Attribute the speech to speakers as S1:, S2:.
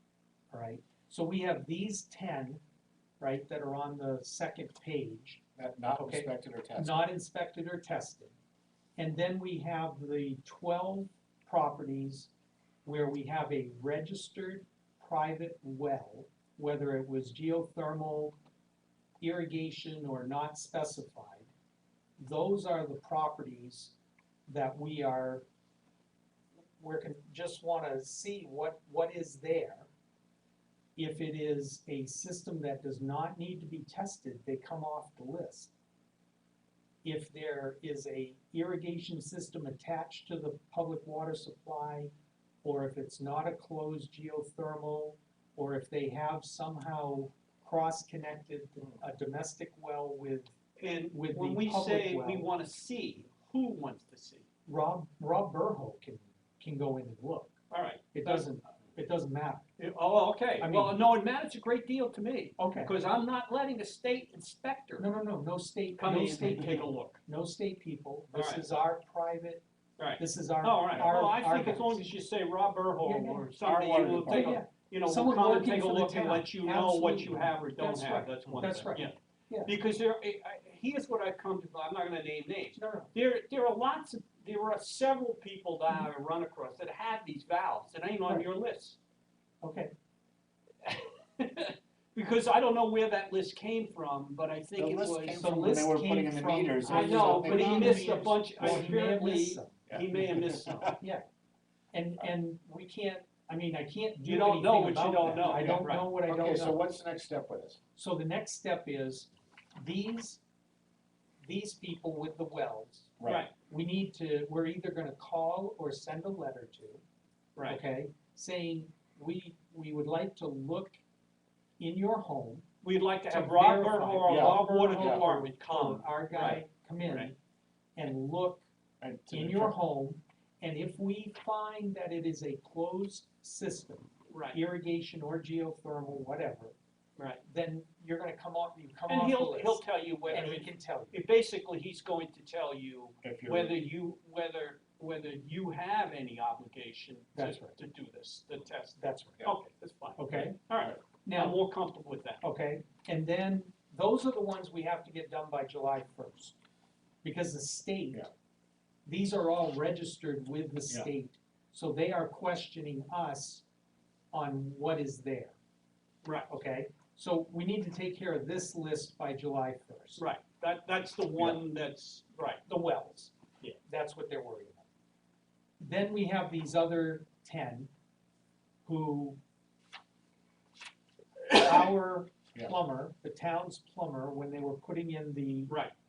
S1: All right, so we have these ten, right, that are on the second page,
S2: Not, not
S1: Okay.
S2: inspected or tested.
S1: not inspected or tested. And then we have the twelve properties where we have a registered private well, whether it was geothermal, irrigation, or not specified. Those are the properties that we are, we're con- just wanna see what, what is there. If it is a system that does not need to be tested, they come off the list if there is a irrigation system attached to the public water supply, or if it's not a closed geothermal, or if they have somehow cross-connected a domestic well with,
S3: And
S1: With
S3: when
S1: the
S3: we
S1: public
S3: say we
S1: well.
S3: wanna see, who wants to see?
S1: Rob, Rob Burho can, can go in and look.
S3: All right.
S1: It doesn't, it doesn't matter.
S3: It- Oh, okay,
S1: I
S3: well,
S1: mean-
S3: no, it matters a great deal to me,
S1: Okay.
S3: because I'm not letting a state inspector
S1: No, no, no, no state,
S3: come
S1: no
S3: in
S1: state
S3: and take a
S1: people,
S3: look.
S1: no state people.
S3: All
S1: This
S3: right.
S1: is our private,
S3: Right.
S1: this is our,
S3: All right,
S1: our,
S3: well, I
S1: our
S3: think as long
S1: guys.
S3: as you say Rob
S1: Yeah,
S3: Burholm
S1: yeah.
S3: or
S2: Our
S3: somebody,
S2: water
S3: will
S1: Yeah,
S3: take
S1: Oh, yeah.
S3: a, you know, will
S1: Someone
S3: come and
S1: working
S3: take a
S1: for the
S3: look and
S1: town.
S3: let you know what you
S1: Absolutely.
S3: have or don't
S1: That's
S3: have,
S1: right.
S3: that's one thing, yeah.
S1: That's right. Yeah.
S3: Because there, I- I- here's what I've come to, I'm not gonna name names,
S1: No, no,
S3: There, there are lots of, there are several people that I've run across that have these valves that ain't on
S1: Right.
S3: your list.
S1: okay,
S3: Because I don't know where that list came from, but I
S2: The
S3: think it
S2: list came
S3: was,
S1: the
S2: from when they
S1: list
S2: were putting
S1: came
S2: in the
S1: from-
S2: meters.
S3: I
S2: There's
S3: know,
S2: nothing
S3: but he
S2: wrong.
S3: missed a bunch,
S1: well, he may have missed
S3: apparently,
S1: some.
S2: Yeah.
S3: he may have missed some.
S1: And, and we can't, I mean, I can't do
S3: You don't know
S1: anything
S3: what you
S1: about that.
S3: don't know.
S1: I
S3: Yeah,
S1: don't
S3: right.
S1: know what I don't know.
S2: Okay, so what's the next step with this?
S1: So the next step is, these, these people with the wells,
S3: Right,
S1: we need to, we're either gonna call or send a letter to,
S3: right,
S1: okay? Saying, we, we would like to look in your home,
S3: we'd like to
S1: To
S3: have Rob
S1: verify,
S3: Bernhardt, or
S2: yeah.
S3: Rob Water
S1: Yeah.
S3: Department come,
S1: our guy,
S3: Right,
S1: come in
S3: right.
S1: and look
S2: And to
S1: in
S2: the
S1: your
S2: tr-
S1: home, and if we find that it is a closed system,
S3: right,
S1: irrigation or geothermal, whatever,
S3: right.
S1: then you're gonna come off, you come
S3: And
S1: off
S3: he'll,
S1: the
S3: he'll
S1: list,
S3: tell you whether,
S1: and he can tell you.
S3: it- basically, he's going to tell you
S2: If you're,
S3: whether you, whether, whether you have any obligation to,
S1: That's right.
S3: to do this, the test.
S1: That's right,
S2: Yeah.
S3: Okay, that's fine.
S1: okay?
S3: All right, now I'm
S1: Now,
S3: more comfortable with that.
S1: okay, and then, those are the ones we have to get done by July first. Because the state,
S2: Yeah.
S1: these are all registered with the
S2: Yeah.
S1: state, so they are questioning us on what is there,
S3: Right,
S1: okay? So we need to take care of this list by July first.
S3: right. That, that's the one that's, right,
S1: the wells.
S3: Yeah.
S1: That's what they're worried about. Then we have these other ten who our
S2: Yeah.
S1: plumber, the town's plumber, when they were putting in the,
S3: right.